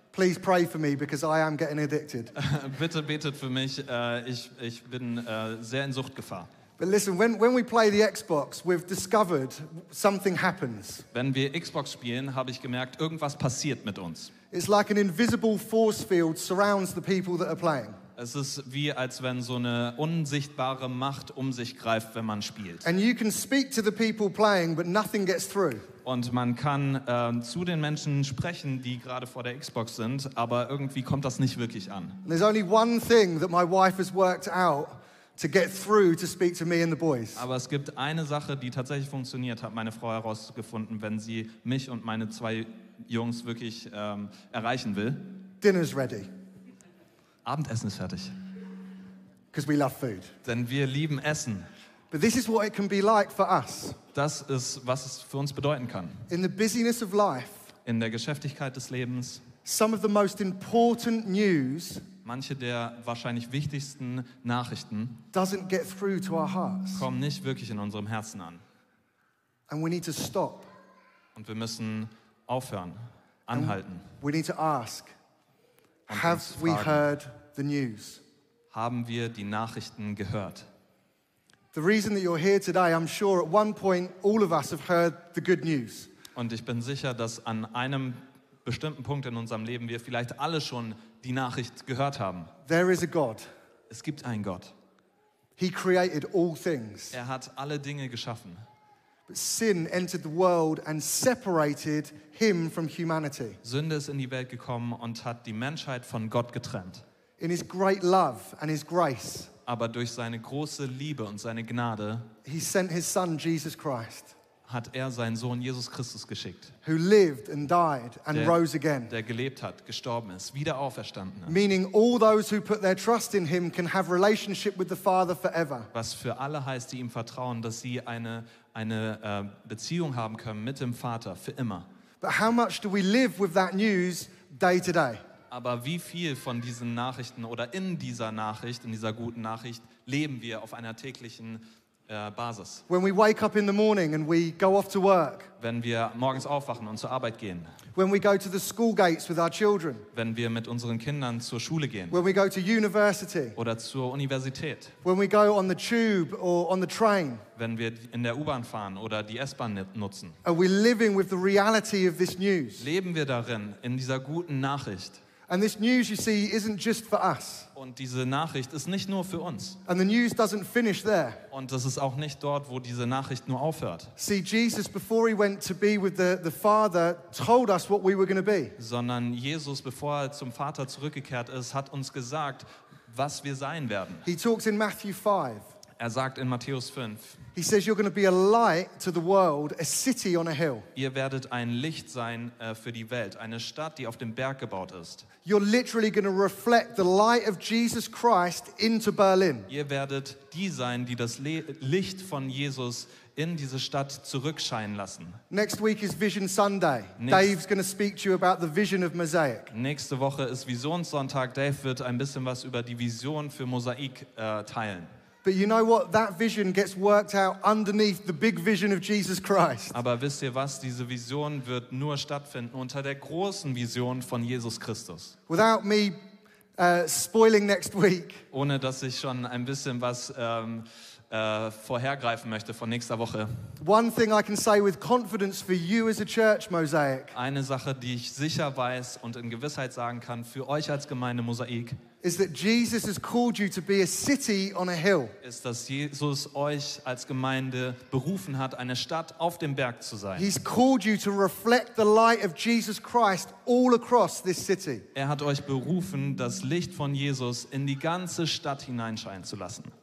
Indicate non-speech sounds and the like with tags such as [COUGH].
Please pray for me because I am getting addicted. Bitte betet für mich, äh, ich, ich bin äh, sehr in Suchtgefahr. But listen, when, when we play the Xbox, we've discovered something happens. Wenn wir Xbox spielen, habe ich gemerkt, irgendwas passiert mit uns. It's like an invisible force field surrounds the people that are playing. Es ist wie, als wenn so eine unsichtbare Macht um sich greift, wenn man spielt. And you can speak to the people playing, but nothing gets through. Und man kann ähm, zu den Menschen sprechen, die gerade vor der Xbox sind, aber irgendwie kommt das nicht wirklich an. And there's only one thing that my wife has worked out to get through to speak to me and the boys. Aber es gibt eine Sache, die tatsächlich funktioniert, hat meine Frau herausgefunden, wenn sie mich und meine zwei Jungs wirklich ähm, erreichen will. Dinner's ready Abendessen ist fertig. because we love food. Denn wir lieben Essen. But this is what it can be like for us. Das ist, was es für uns bedeuten kann. In the busyness of life, In der Geschäftigkeit des Lebens, some of the most important news manche der wahrscheinlich wichtigsten Nachrichten doesn't get through to our hearts. kommen nicht wirklich in unserem Herzen an. And we need to stop. Und wir müssen aufhören, anhalten. We need to ask Und Have uns we fragen, heard the news? Haben wir die Nachrichten gehört? The reason that you're here today, I'm sure at one point all of us have heard the good news. Und ich bin sicher, dass an einem bestimmten Punkt in unserem Leben wir vielleicht alle schon die Nachricht gehört haben. There is a God, Es gibt einen Gott. He created all things. Er hat alle Dinge geschaffen. But sin entered the world and separated Him from humanity. Sünde ist in die Welt gekommen und hat die Menschheit von Gott getrennt. In His great love and His grace, Aber durch seine große Liebe und seine Gnade He sent His Son, Jesus Christ, hat er seinen Sohn Jesus Christus geschickt, who lived and died and Yeah. rose again. der gelebt hat, gestorben ist, wieder auferstanden ist. Meaning, all those who put their trust in Him can have relationship with the Father forever. Was für alle heißt, die ihm vertrauen, dass sie eine, eine äh, Beziehung haben können mit dem Vater für immer. But how much do we live with that news day to day? Aber wie viel von diesen Nachrichten oder in dieser Nachricht, in dieser guten Nachricht, leben wir auf einer täglichen äh, Basis? When we wake up in the morning and we go off to work, Wenn wir morgens aufwachen und zur Arbeit gehen, when we go to the school gates with our children, wenn wir mit unseren Kindern zur Schule gehen when we go to university, oder zur Universität, when we go on the tube or on the train, wenn wir in der U-Bahn fahren oder die S-Bahn nit- nutzen, are we living with the reality of this news? leben wir darin, in dieser guten Nachricht. And this news, you see, isn't just for us. Und diese Nachricht ist nicht nur für uns. And the news doesn't finish there. Und das ist auch nicht dort, wo diese Nachricht nur aufhört, See, Jesus, before he went to be with the, the Father, told us what we were going to be. sondern Jesus, bevor er zum Vater zurückgekehrt ist, hat uns gesagt, was wir sein werden. He talks in Matthew 5. Er sagt in Matthäus 5, He says, You're going to be a light to the world, a city on a hill. ihr werdet ein Licht sein äh, für die Welt, eine Stadt, die auf dem Berg gebaut ist. You're literally going to reflect the light of Jesus Christ into Berlin. Ihr werdet die sein, die das Le Licht von Jesus in diese Stadt zurückscheinen lassen. Next week is Vision Sunday. Next- Dave's going to speak to you about the vision of Mosaic. Nächste Woche ist Visionssonntag. Dave wird ein bisschen was über die Vision für Mosaik äh, teilen. But you know what? That vision gets worked out underneath the big vision of Jesus Christ. Aber wisst ihr was? Diese Vision wird nur stattfinden unter der großen Vision von Jesus Christus. Without me uh, spoiling next [LAUGHS] week, Ohne dass ich schon ein bisschen was ähm, äh, vorhergreifen möchte von nächster Woche. one thing I can say with confidence for you as a church, Mosaic, Eine Sache, die ich sicher weiß und in Gewissheit sagen kann für euch als Gemeinde Mosaik, is that Jesus has called you to be a city on a hill. ist, dass Jesus euch als Gemeinde berufen hat, eine Stadt auf dem Berg zu sein. He's called you to reflect the light of Jesus Christ all across this city. Er hat euch berufen, das Licht von Jesus in die ganze Stadt hineinscheinen zu lassen.